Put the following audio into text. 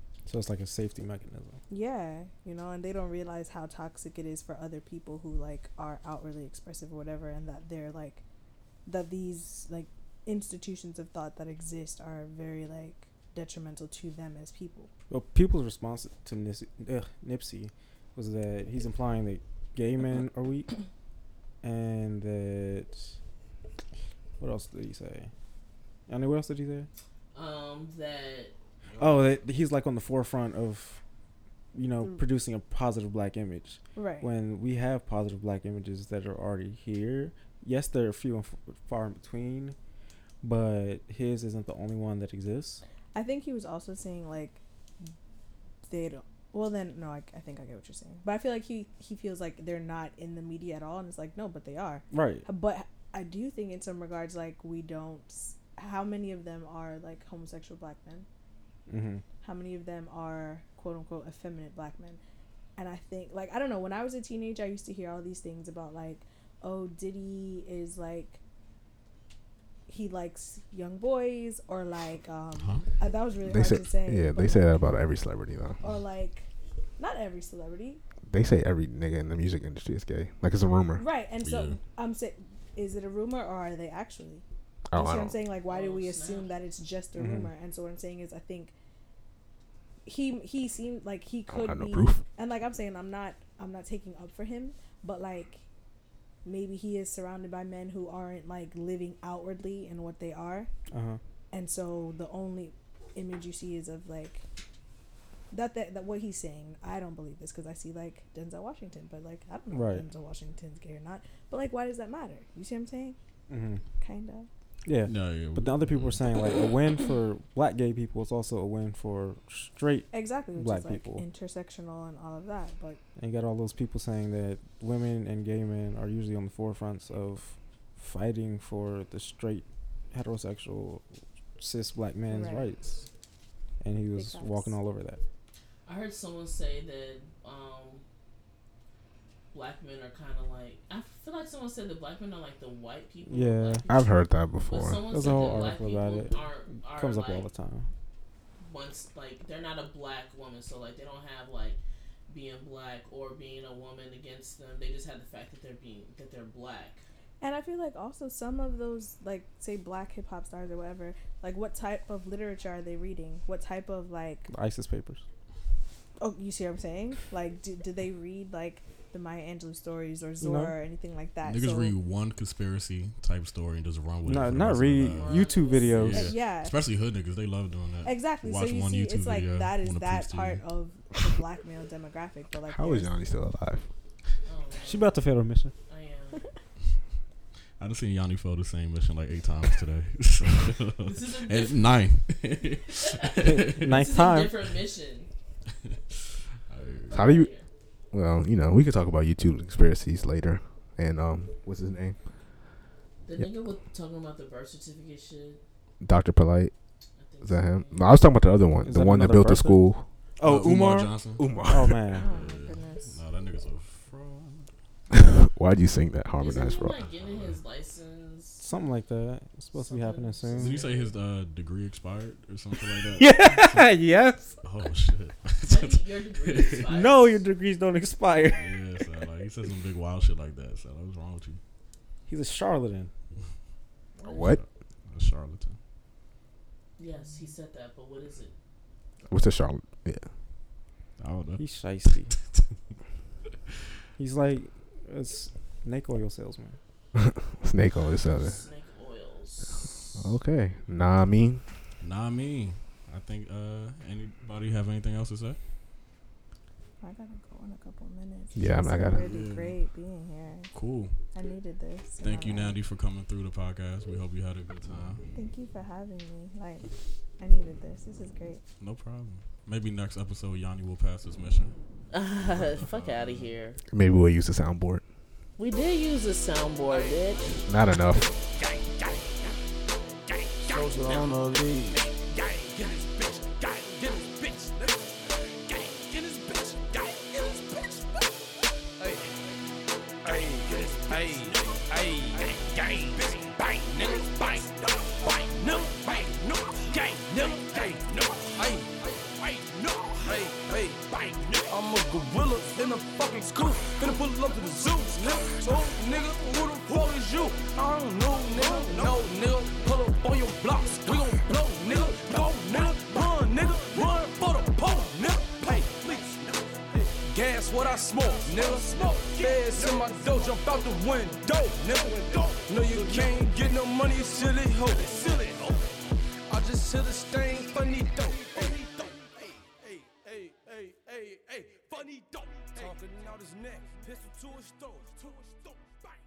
So it's like a safety mechanism. Yeah, you know, and they don't realize how toxic it is for other people who like are outwardly expressive or whatever, and that they're like that these like institutions of thought that exist are very like detrimental to them as people. Well, people's response to Nipsey, ugh, Nipsey was that he's implying that gay men are weak, and that what else did he say? I know what else did he say? Um, that Oh, that he's like on the forefront of, you know, Mm. producing a positive black image. Right. When we have positive black images that are already here, yes, they're few and f- far in between, but his isn't the only one that exists. I think he was also saying like they don't. Well, then no, I, I think I get what you're saying, but I feel like he he feels like they're not in the media at all, and it's like no, but they are. Right. but I do think in some regards, like we don't. How many of them are like homosexual black men? hmm How many of them are quote unquote effeminate black men? And I think like I don't know. When I was a teenager, I used to hear all these things about like, oh, Diddy is like. He likes young boys, or like um, Huh? uh, that was really They hard say to say. yeah, but they say that about every celebrity though. or like, not every celebrity, They say every nigga in the music industry is gay. Like it's a rumor. right? And so Yeah. I'm saying, is it a rumor or are they actually? Oh, That's I what I'm don't. Mm-hmm. saying. Like, why do Oh, we snap. assume that it's just a Mhm. rumor? And so what I'm saying is, I think he he seemed like he I don't could have no be proof. and like I'm saying I'm not I'm not taking up for him, but like maybe he is surrounded by men who aren't like living outwardly in what they are. Uh huh. And so the only image you see is of like that that, that what he's saying. I don't believe this because I see like Denzel Washington, but like I don't know Right. if Denzel Washington's gay or not. But like, why does that matter? You see what I'm saying? hmm Kind of. Yeah. No, yeah. But the other people were saying like a win for black gay people is also a win for straight. Exactly, which Black is like people. intersectional and all of that. But And you got all those people saying that women and gay men are usually on the forefronts of fighting for the straight, heterosexual, cis black man's Right. rights. And he was facts. walking all over that. I heard someone say that um, black men are kind of like. I feel like someone said that black men are like the white people. of Yeah. black people. I've heard that But before. someone There's said a whole that black article about people it. aren't are Comes like, up all the time. once like they're not a black woman, so like they don't have like being black or being a woman against them. They just have the fact that they're being that they're black. and I feel like also some of those like say black hip hop stars or whatever, like what type of literature are they reading? What type of like The ISIS papers. oh you see what I'm saying? Like do, do they read like the Maya Angelou stories or Zora or anything like that? Niggas So- read one conspiracy type story and just run with it. No, for the not rest of read their lives. YouTube videos. Uh, Yeah. yeah. Especially hood niggas, they love doing that. Exactly. Watch so you one see, YouTube it's like video that is on a that police part TV. of the black male demographic. But like, How is there's- Yanni still alive? Oh, She about to fail her mission. I am. I done seen Yanni fail the same mission like eight times today. This is a, At nine. this Ninth is a time. different mission. How do you? Well, you know, we could talk about YouTube conspiracies later. And um, what's his name? The Yep. nigga was talking about the birth certificate shit. Doctor Polite. I think Is that him? so. No, I was talking about the other one, Is the that one that another built the person? school. Oh, Umar. Uh, Johnson. Umar. Oh oh man. my goodness. No, that nigga's a fraud. Why'd you sing that harmonized Isn't he rock? like getting his license? Something like that. It's supposed to be happening Did soon. you say his uh, degree expired or something like that? Yeah. yes. Oh shit. Maybe your degree expires. No, your degrees don't expire. yeah, so, like he said some big wild shit like that. So like, what's wrong with you? He's a charlatan. What? A charlatan. Yes, he said that, but what is it? What's a Charlotte? I don't know. He's shisty. He's like a snake oil salesman. Snake on this other. Snake oils. Okay. Nah, I mean, Nah, me. I think. Uh, anybody have anything else to say? I gotta go in a couple minutes. Yeah, I'm- This I is gotta- Really Yeah. great being here. Cool. I needed this. in Thank my you, life. Nandy, for coming through the podcast. We hope you had a good time. Thank you for having me. Like, I needed this. This is great. No problem. Maybe next episode, Yanni will pass his mission. fuck out of here. maybe we'll use the soundboard. We did use a soundboard, bitch. Not enough. I'm a gorilla in a fucking school. Finna pull up to the zoo, nigga. So, nigga, who the fuck is you? I don't know, nigga. No, nigga. Pull up on your blocks. We gon' blow, nigga. Go, nigga. Run, nigga. Run for the pole, nigga. Pay, please, nigga. Gas what I smoke, nigga. Smoke. Feds in my dough. Jump out the window, nigga. No, you can't get no money, you silly hoe. Silly hoe. I just hear this thing funny though. Funny though. Hey, hey, hey, hey, hey, funny though. Talking out his neck, pistol to his throat, to his throat. Bang.